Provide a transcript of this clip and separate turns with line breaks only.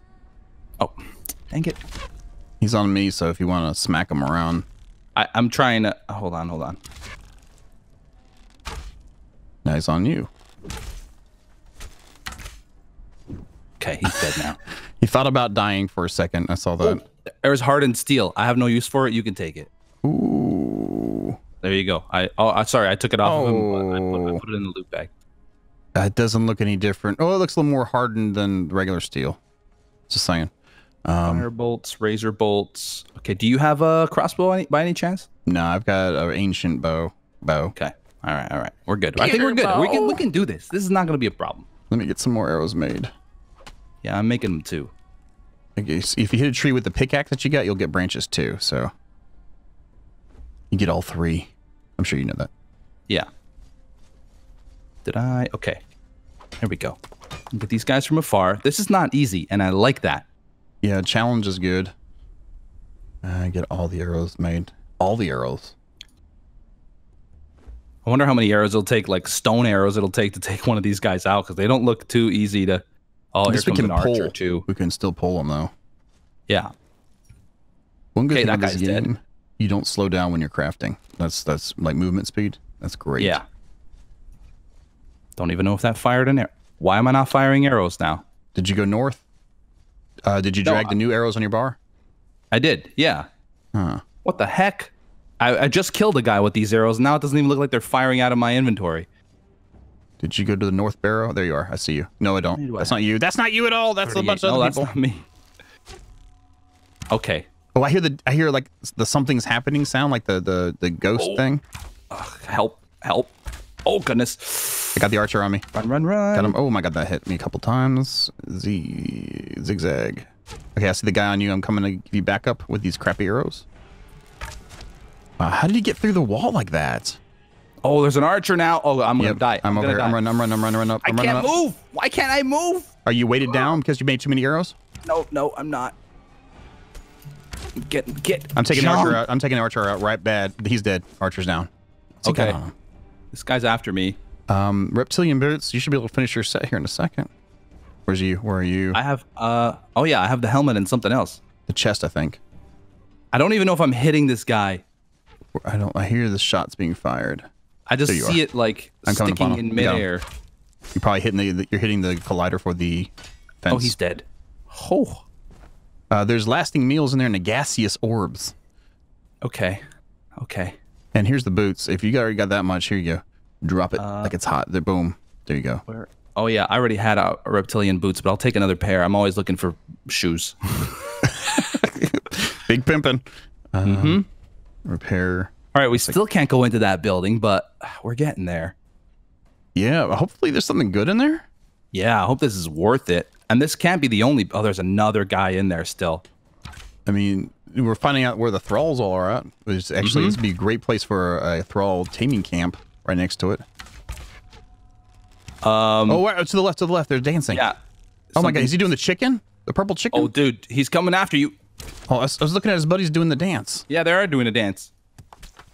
Oh, dang it!
He's on me, so if you want to smack him around,
I, I'm trying to. Hold on, hold on.
He's on you.
Okay, he's dead now.
He thought about dying for a second. I saw that.
There's hardened steel. I have no use for it. You can take it.
Ooh.
There you go. I oh, I sorry, I took it off of him. But I, put, I
Oh.
put it in the loot bag.
That doesn't look any different. Oh, it looks a little more hardened than regular steel. Just saying. Um,
Fire bolts, razor bolts. Okay, do you have a crossbow by any chance?
no, I've got an ancient bow. Bow.
Okay. All right, all right. We're good. I think we're good. We can we can do this. This is not going to be a problem.
Let me get some more arrows made.
Yeah, I'm making them too.
I guess if you hit a tree with the pickaxe that you got, you'll get branches too. So you get all three. I'm sure you know that.
Yeah. Did I? Okay. There we go. Get these guys from afar. This is not easy, and I like that.
Yeah, challenge is good. I get all the arrows made. All the arrows.
I wonder how many arrows it'll take, like stone arrows it'll take to take one of these guys out, because they don't look too easy to. Oh, here
we
comes
can
an archer too.
We can still pull them though.
Yeah.
One good
Okay,
thing
that
about this
dead.
game, you don't slow down when you're crafting. That's that's like movement speed. That's great.
Yeah. Don't even know if that fired an arrow. Why am I not firing arrows now?
Did you go north? Uh, did you
No,
drag
I-
the new arrows on your bar?
I did. Yeah.
Huh.
What the heck? I, I just killed a guy with these arrows. Now it doesn't even look like they're firing out of my inventory.
Did you go to the north barrow? There you are. I see you. No, I don't. That's not you. That's not you at all. That's a bunch of
no,
other
that's
people.
not me. Okay.
Oh, I hear the I hear like the something's happening sound, like the the the ghost
Oh.
thing.
Help. Help. Oh, goodness.
I got the archer on me.
Run, run, run.
Got him. Oh my god, that hit me a couple times. Z zigzag. Okay, I see the guy on you. I'm coming to give you backup with these crappy arrows. Wow, how did he get through the wall like that?
Oh, there's an archer now. Oh, I'm going to die.
I'm, over
gonna
here.
die.
I'm running. I'm running. I'm running. running up.
I
I'm running
can't
up.
move. Why can't I move?
Are you weighted down because you made too many arrows?
No, no, I'm not. Get, get.
I'm taking
jump.
Archer out. I'm taking Archer out right bad. He's dead. Archer's down. He
Okay. This guy's after me.
Um, reptilian boots. You should be able to finish your set here in a second. Where's you? Where are you?
I have, uh, oh yeah, I have the helmet and something else.
the chest, I think.
I don't even know if I'm hitting this guy.
I don't. I hear the shots being fired.
I just see
are.
it like
I'm
sticking in
I got him.
midair.
You're probably hitting the, the. You're hitting the collider for the fence.
Oh, he's dead. Oh,
Uh, there's lasting meals in there and the gaseous orbs.
okay, okay.
And here's the boots. If you already got that much, here you go. Drop it
Uh,
like it's hot. There, boom. There you go.
Where? Oh yeah, I already had a, a reptilian boots, but I'll take another pair. I'm always looking for shoes.
Big pimping. Uh,
Mm-hmm.
Repair.
All right, we still can't go into that building, but we're getting there.
Yeah. Hopefully there's something good in there.
Yeah, I hope this is worth it. And this can't be the only. Oh, there's another guy in there still.
I mean, we're finding out where the thralls all are at. Which actually, this would be a great place for a thrall taming camp right next to it.
Um,
Oh, wait, to the left, to the left. They're dancing.
yeah.
Oh my god, is he doing the chicken? The purple chicken?
Oh, dude, he's coming after you.
Oh, I was, I was looking at his buddies doing the dance.
Yeah, they are doing a dance.